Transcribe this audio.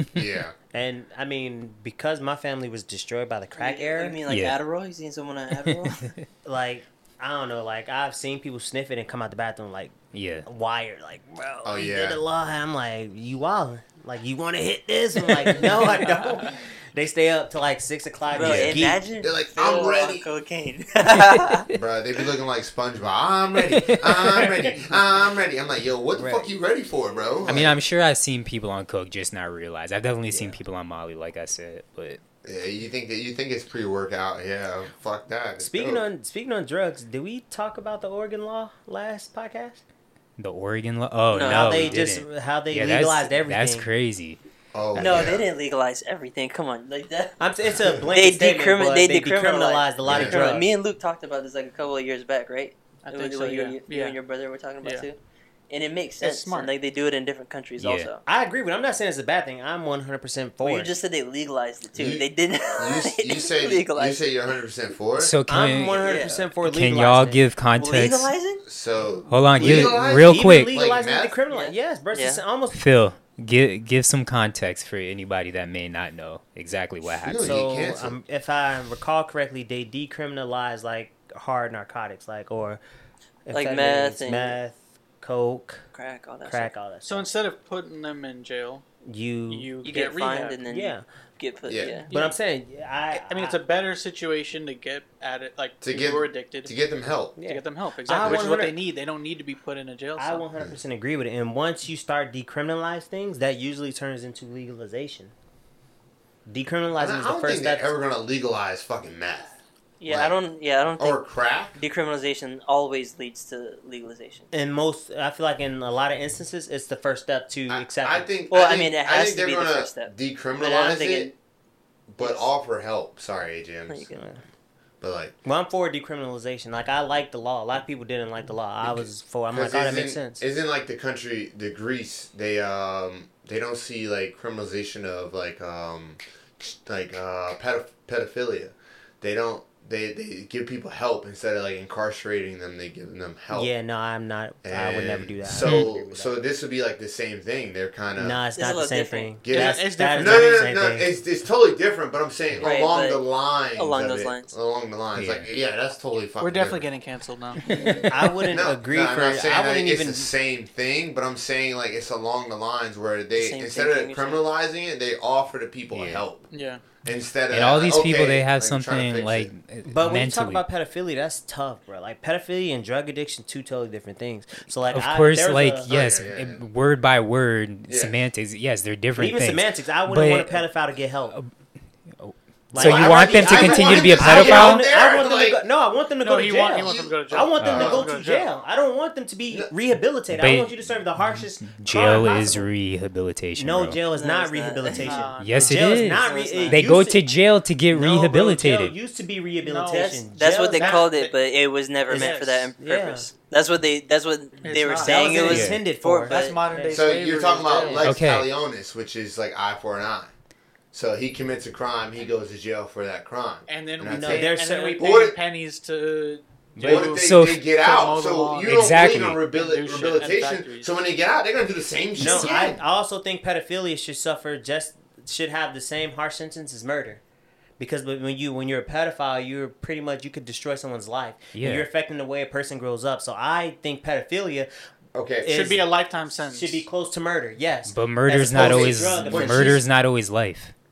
Yeah, And I mean, because my family was destroyed by the crack you, era, You mean like Yeah. Adderall? You seen someone on Adderall? like I don't know, like I've seen people sniff it and come out the bathroom like yeah. wired, like bro, Oh, you yeah. did a lot. I'm like, you wild. Like you want to hit this? I'm like, no, I don't. They stay up till like six o'clock. Bro, just geek. imagine They're like, Phil "I'm on ready." Cocaine. bro, they be looking like SpongeBob. "Ah, I'm ready. I'm ready. Ah, I'm ready. I'm like, yo, what the fuck Right. you ready for, bro? I Like, mean, I'm sure I've seen people on coke, just not realize. I've definitely seen Yeah. people on Molly, like I said, but yeah, you think that you think it's pre-workout? Yeah, fuck that. It's Speaking dope. on speaking on drugs, did we talk about the Oregon law last podcast? the Oregon law. Oh No, no, how they we just didn't. how they Yeah, that's- legalized everything. That's crazy. oh no, yeah. they didn't legalize everything. Come on, like that. I'm, s- it's a They, blanket statement, decrimin- but they, they, decriminalized, decriminalized a lot Yeah. of drugs. Me and Luke talked about this like a couple of years back, right? I It think was so. what you, Yeah. and you, you yeah. and your brother were talking about Yeah. too. And it makes sense. smart. And, like they do it in different countries Yeah. also. I agree, but I'm not saying it's a bad thing. I'm 100 percent for Well, you it. just said they legalized it too. You- they didn't. You, they you didn't say you legalize. say you're 100 percent for it. So I'm can 100 percent for can legalizing y'all it. give context? legalize it? so Hold on, give Legalize? real Even quick, legalizing Like meth? the decriminalizing. Yeah. Yes, bro. It's Yeah. just almost Phil. Give give some context for anybody that may not know exactly what happened. Really? so. can't. Um, if I recall correctly, they decriminalized like hard narcotics, like or Like amphetamines, meth and- meth, coke, Crack all that. Crack. crack, all that. So stuff. instead of putting them in jail, you, Mm. you, You get, get, fined rehab. and then yeah. you get put. Yeah. Yeah. But I'm saying, I, I mean, it's a better situation to get at it, like To to get- get, you're addicted to get them help. yeah. to get them help. Exactly, which is what 100 they need. They don't need to be put in a jail. I cell. 100 percent agree with it. And once you start decriminalize things, that usually turns into legalization. I Decriminalizing don't is the first think they're step. ever gonna legalize fucking meth Yeah, Like- I don't. Yeah, I don't think or crack. decriminalization always leads to legalization. in most, I feel like in a lot of instances, it's the first step to I, accept. I it. think. Well, I, I think, mean, it I has think to they're be the gonna first step. But I decriminalize don't think it, but Yes. offer help. Sorry, James. You can- But like, Well, I'm for decriminalization. Like I like the law. A lot of people didn't like the law. I was for. I'm like, 'cause oh, that isn't- makes sense. Isn't like the country, the Greece, they um they don't see like criminalization of like um like uh pedoph- pedophilia. They don't. They, they give people help instead of like incarcerating them. They give them help. Yeah, no, I'm not. I would never And do that. I don't agree So with so that. this would be like the same thing. They're kind of no, it's It's a not the little same different. thing. Yeah, That's- it's that is no, not the no, no, same no. thing. It's, it's totally different, but I'm saying Right, along but- the lines. along of those it. lines. Along the lines. Yeah. Like, yeah, that's totally fucking We're definitely different. getting canceled now. I wouldn't No, agree no, for. I'm not saying I that wouldn't it's even. the same thing, but I'm saying like it's along the lines where they Same instead thinking, of you said. criminalizing it, they offer the people Yeah. help yeah, instead of And all like, these people, okay, they have like, trying to fix something it. like uh, But mentally. when you talk about pedophilia, that's tough, bro. Like pedophilia and drug addiction, two totally different things. So like, of I, course, there's like a- yes, Oh, yeah, yeah, yeah. word by word Yeah. semantics. Yes, they're different even things. semantics. I wouldn't But- uh, want a pedophile to get help. So you want them to I continue want to be a him to stay out pedophile? there. I want them to Like- go, no, I want them to No, go to he jail. want- he wants them to go to jail. I want them Uh, to go go to to jail. jail. I don't want them to be rehabilitated. I But- want you to serve the harshest. Mm-hmm. Jail crime is possible. rehabilitation. no bro. jail is No, not it's not. rehabilitation. Nah. Yes, it jail is is. not. Re- No, it's it not. They used go to jail to get No, bro, rehabilitated. jail used to be rehabilitation. That's Jail what they is not- called it, but it was never It's- meant for that in yeah. purpose. That's what they. That's what they were not. saying. That It was was intended for. for. That's but- modern day So slavery you're talking was about jail. Lex Okay. Talionis, which is like eye for an eye. So he commits a crime, he goes to jail for that crime. and then And we that's pay, it. and then we But what pay if- pennies to But what do- if they, So- they get to mow out? the So lawn. you don't Exactly. believe in And do rehabil- shit at rehabilitation. factories. So when they get out, they're gonna do the same shit. No, I, again. I also think pedophilia should suffer just should have the same harsh sentence as murder. Because when when you when you're a pedophile, you're pretty much you could destroy someone's life. And Yeah. You're affecting the way a person grows up. So I think pedophilia okay. It- should be a lifetime sentence. should be close to murder. Yes. But murder's As not opposed always to drug offenses. murder's not always life.